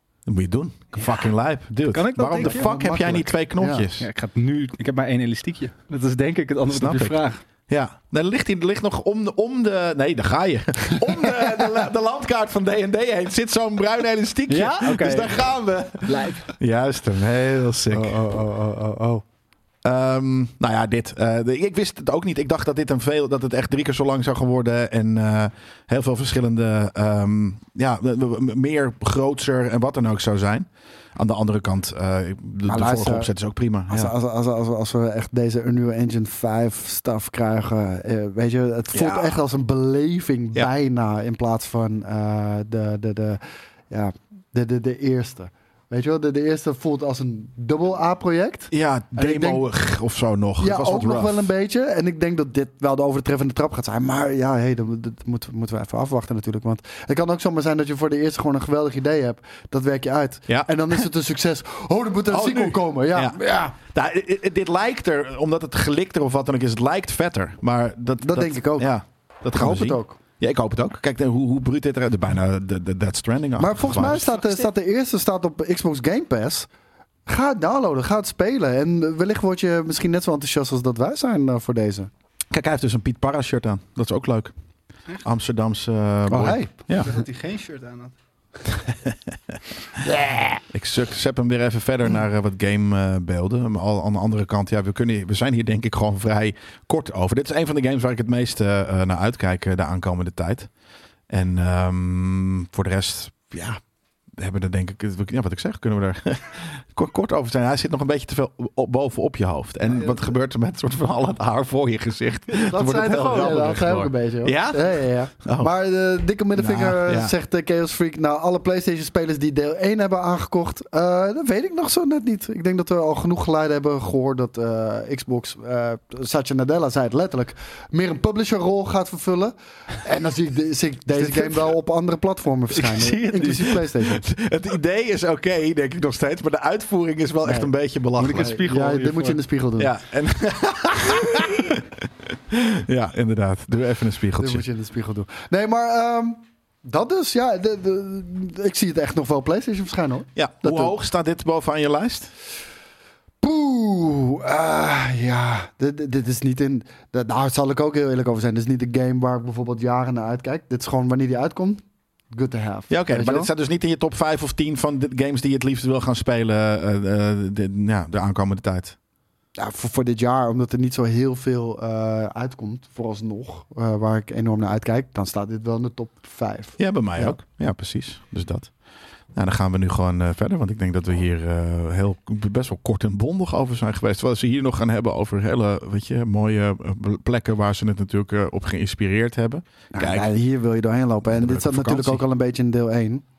Dat moet je doen. Fucking lijp. Dude, Kan ik dat, waarom de denk fuck je? heb jij Makkelijk. niet twee knopjes? Ja, ik ga het nu. Ik heb maar één elastiekje. Dat is denk ik het antwoord Snap op je ik. vraag. Ja, dan ligt hij ligt nog om de, om de. Nee, daar ga je. Om de, de, la- de landkaart van DD heen zit zo'n bruin elastiekje. Ja? Oké. Dus daar gaan we. Blijf. Juist hem, heel sick. Oh, oh, oh, oh, oh, oh. Ehm, nou ja, dit. eh, de- ik wist het ook niet. Ik dacht dat dit een veel. dat het echt drie keer zo lang zou gaan worden. En eh, heel veel verschillende. ehm, ja, m- m- meer, groter en wat dan ook zou zijn. Aan de andere kant, eh, de, de vorige luister, opzet is ook prima. Als, ja. als, als, als, als we echt deze Unreal Engine 5 stuff krijgen, eh, weet je, het voelt Ja. echt als een beleving Ja. bijna in plaats van eh, de, de, de, ja, de, de, de eerste. Weet je wel, de, de eerste voelt als een dubbel A-project. Ja, En ik demo of zo nog. Ja, het was wat ook nog rough. wel een beetje. En ik denk dat dit wel de overtreffende trap gaat zijn. Maar ja, hey, dat, dat moet- moeten we even afwachten natuurlijk. Want het kan ook zomaar zijn dat je voor de eerste gewoon een geweldig idee hebt. Dat werk je uit. Ja. En dan is het een succes. Oh, er moet een Oh, sequel nu. komen. Ja. Ja. Ja. Nou, i- i- dit lijkt er, omdat het gelikter of wat dan ook is, het lijkt vetter. Maar dat, Dat denk ik ook. Ja, dat Ik gaan we hoop zien. het ook. Ja, ik hoop het ook. Kijk de- hoe, hoe bruut dit eruit. de- Bijna de, de Dead Stranding. Ah, Maar volgens mij staat de, staat de eerste staat op Xbox Game Pass. Ga het downloaden, ga het spelen. En wellicht word je misschien net zo enthousiast als dat wij zijn eh, voor deze. Kijk, hij heeft dus een Piet Parra shirt aan. Dat is ook leuk. Amsterdamse. eh, Oh, hey. Ja. Dat hij geen shirt aan had. Ik zuk- zet hem weer even verder naar eh, wat gamebeelden. maar al, aan de andere kant, ja, we, kunnen, hier- we zijn hier denk ik gewoon vrij kort over. Dit is een van de games waar ik het meest eh, eh, naar uitkijk eh, de aankomende tijd. En ehm, voor de rest, ja, we hebben er denk ik, ja, wat ik zeg, kunnen we er kort, kort over zijn. Hij zit nog een beetje te veel op, bovenop je hoofd. En Ja, ja, wat dat- gebeurt er met soort van al het haar voor je gezicht? Dat wordt het zijn er heel gewoon. Ja, dat rabbelig zijn ook door. een beetje. hoor. Ja? Ja, ja, ja. Oh. Maar de dikke middenvinger Nou, ja. eh, zegt eh, Chaos Freak... Nou, alle PlayStation-spelers die deel 1 hebben aangekocht... eh, dat weet ik nog zo net niet. Ik denk dat we al genoeg geluiden hebben gehoord... dat eh, Xbox, eh Satya Nadella zei het letterlijk... meer een publisherrol gaat vervullen. En dan zie ik, de- zie ik deze game wel op andere platformen zie het verschijnen. niet. Inclusief PlayStation. het idee is oké, denk ik nog steeds. Maar de uitvoering is wel echt Nee. een beetje Moet ik belachelijk. een spiegel ja, dit hiervoor? moet je in de spiegel doen. Ja, en ja, inderdaad. Doe even een Dit moet spiegeltje. je in de spiegel doen. Nee, maar... ehm, dat dus, ja. de- de- ik zie het echt nog wel PlayStation verschijnen hoor. Ja, Dat hoe doe- hoog staat dit bovenaan je lijst? Poeh, ah, ja, dit, dit- dit is niet in. dat- Daar zal ik ook heel eerlijk over zijn. Dit is niet een game waar ik bijvoorbeeld jaren naar uitkijk. Dit is gewoon wanneer die uitkomt. Good to have. Ja, oké. Weet je maar wel? dit staat dus niet in je top 5 of 10 van de games die je het liefst wil gaan spelen eh, eh, de, ja, de aankomende tijd. ja, voor, voor dit jaar, omdat er niet zo heel veel eh, uitkomt, vooralsnog, eh, waar ik enorm naar uitkijk, dan staat dit wel in de top 5. Ja, bij mij Ja. ook. Ja, precies. Dus dat. Nou, dan gaan we nu gewoon eh, verder. Want ik denk dat we hier eh, heel, best wel kort en bondig over zijn geweest. Terwijl ze hier nog gaan hebben over hele weet je, mooie eh, plekken waar ze het natuurlijk eh, op geïnspireerd hebben. Nou, Kijk. ja, hier wil je doorheen lopen. En Dan ben dit ik zat op natuurlijk ook vakantie. al een beetje in deel 1.